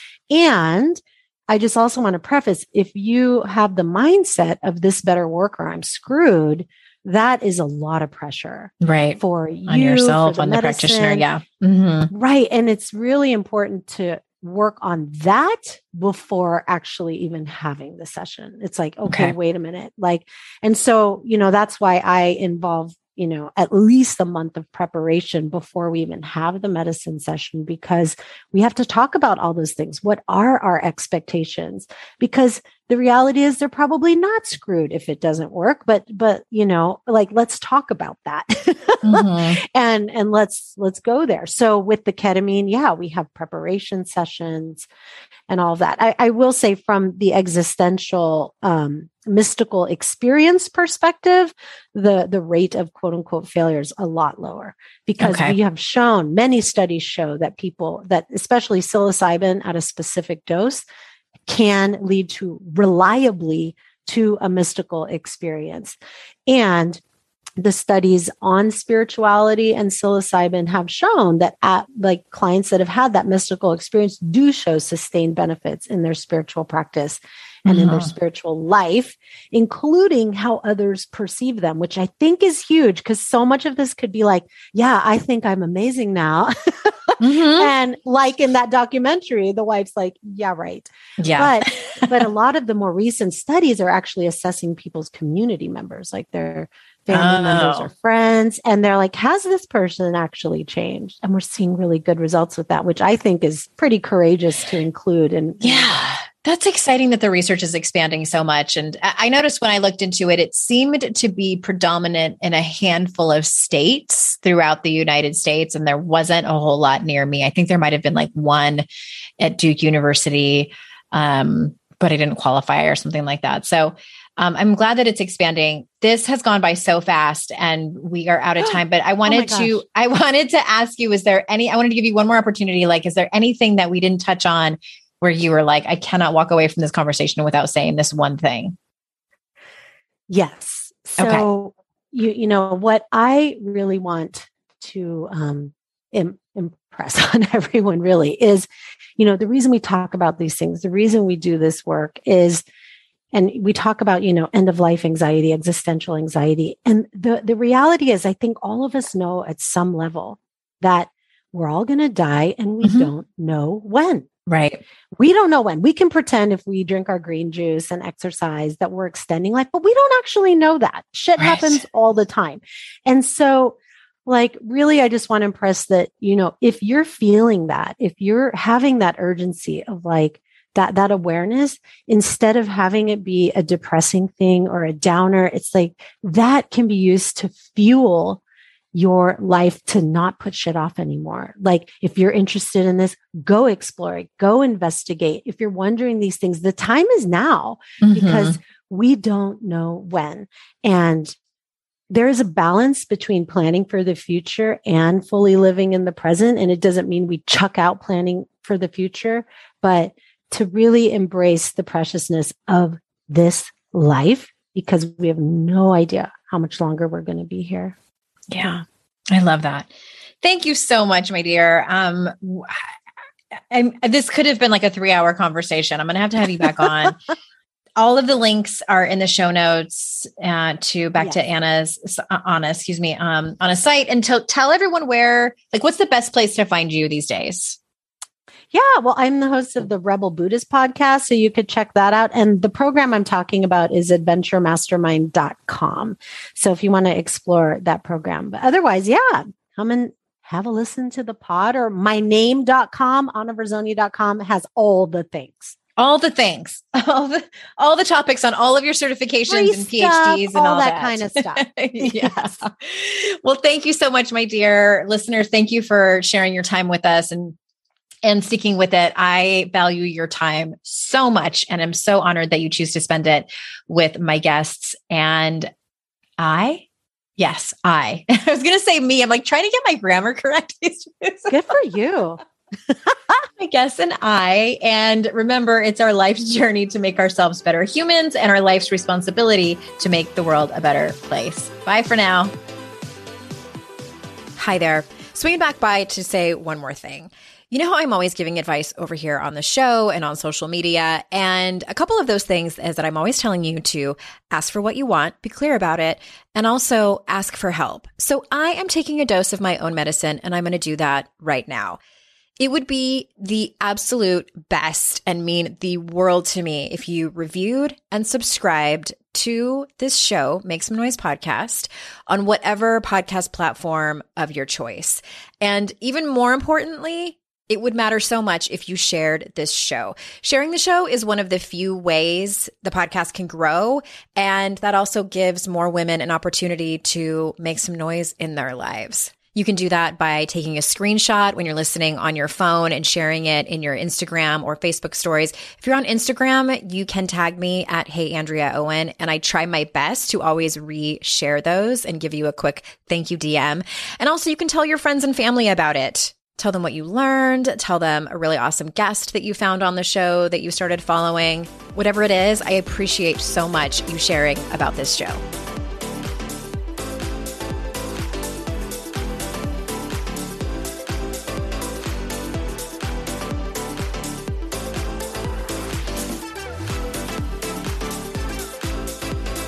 And I just also want to preface if you have the mindset of this better work or I'm screwed, that is a lot of pressure. Right. For you, on yourself, the on medicine. the practitioner. Yeah. Mm-hmm. Right. And it's really important to work on that before actually even having the session. It's like, okay, okay, wait a minute. Like, and so, you know, that's why I involve you know, at least a month of preparation before we even have the medicine session because we have to talk about all those things. What are our expectations? Because the reality is they're probably not screwed if it doesn't work, but but you know, like let's talk about that. mm-hmm. and and let's let's go there. So with the ketamine, yeah, we have preparation sessions and all that. I, I will say from the existential um mystical experience perspective, the the rate of quote unquote failure is a lot lower because okay. we have shown many studies show that people that especially psilocybin at a specific dose can lead to reliably to a mystical experience. And the studies on spirituality and psilocybin have shown that at like clients that have had that mystical experience do show sustained benefits in their spiritual practice and in their mm-hmm. spiritual life, including how others perceive them, which I think is huge because so much of this could be like, yeah, I think I'm amazing now. mm-hmm. And like in that documentary, the wife's like, yeah, right. Yeah. But but a lot of the more recent studies are actually assessing people's community members, like their family oh. members or friends. And they're like, has this person actually changed? And we're seeing really good results with that, which I think is pretty courageous to include. And yeah. That's exciting that the research is expanding so much. And I noticed when I looked into it, it seemed to be predominant in a handful of states throughout the United States. And there wasn't a whole lot near me. I think there might have been like one at Duke University, um, but I didn't qualify or something like that. So um, I'm glad that it's expanding. This has gone by so fast and we are out of time, but I oh wanted oh to, I wanted to ask you, is there any, I wanted to give you one more opportunity. Like, is there anything that we didn't touch on where you were like, I cannot walk away from this conversation without saying this one thing? Yes. So, okay. you, you know, what I really want to um, Im- impress on everyone really is, you know, the reason we talk about these things, the reason we do this work is, and we talk about, you know, end of life anxiety, existential anxiety. And the, the reality is, I think all of us know at some level that we're all going to die and we mm-hmm. don't know when. Right. We don't know when. We can pretend if we drink our green juice and exercise that we're extending life, but we don't actually know that. Shit right. happens all the time. And so, like, really, I just want to impress that, you know, if you're feeling that, if you're having that urgency of like, that that awareness instead of having it be a depressing thing or a downer it's like that can be used to fuel your life to not put shit off anymore. Like if you're interested in this, go explore it, go investigate. If you're wondering these things, the time is now mm-hmm. because we don't know when. And there is a balance between planning for the future and fully living in the present. And it doesn't mean we chuck out planning for the future, but to really embrace the preciousness of this life because we have no idea how much longer we're going to be here. Yeah, I love that. Thank you so much, my dear. Um, I'm, this could have been like a three hour conversation. I'm going to have to have you back on. All of the links are in the show notes uh, to back yes. to Anna's, uh, Ana, excuse me, um, on a site and to tell everyone where, like, what's the best place to find you these days? Yeah, well, I'm the host of the Rebel Buddhist podcast, so you could check that out. And the program I'm talking about is adventuremastermind.com. So if you want to explore that program, but otherwise, yeah, come and have a listen to the pod or myname.com, anaverzone.com has all the things. All the things, all the all the topics on all of your certifications Free and PhDs stuff, and all all, that kind of stuff. yes. Well, thank you so much, my dear listener. Thank you for sharing your time with us and and sticking with it. I value your time so much, and I'm so honored that you choose to spend it with my guests. And I, yes, I. I was going to say me. I'm like trying to get my grammar correct. Good for you. I guess, and I. And remember, it's our life's journey to make ourselves better humans and our life's responsibility to make the world a better place. Bye for now. Hi there. Swinging back by to say one more thing. You know how I'm always giving advice over here on the show and on social media? And a couple of those things is that I'm always telling you to ask for what you want, be clear about it, and also ask for help. So I am taking a dose of my own medicine and I'm going to do that right now. It would be the absolute best and mean the world to me if you reviewed and subscribed to this show, Make Some Noise podcast, on whatever podcast platform of your choice. And even more importantly, it would matter so much if you shared this show. Sharing the show is one of the few ways the podcast can grow. And that also gives more women an opportunity to make some noise in their lives. You can do that by taking a screenshot when you're listening on your phone and sharing it in your Instagram or Facebook stories. If you're on Instagram, you can tag me at Hey Andrea Owen, and I try my best to always re-share those and give you a quick thank you DM. And also, you can tell your friends and family about it. Tell them what you learned. Tell them a really awesome guest that you found on the show that you started following. Whatever it is, I appreciate so much you sharing about this show.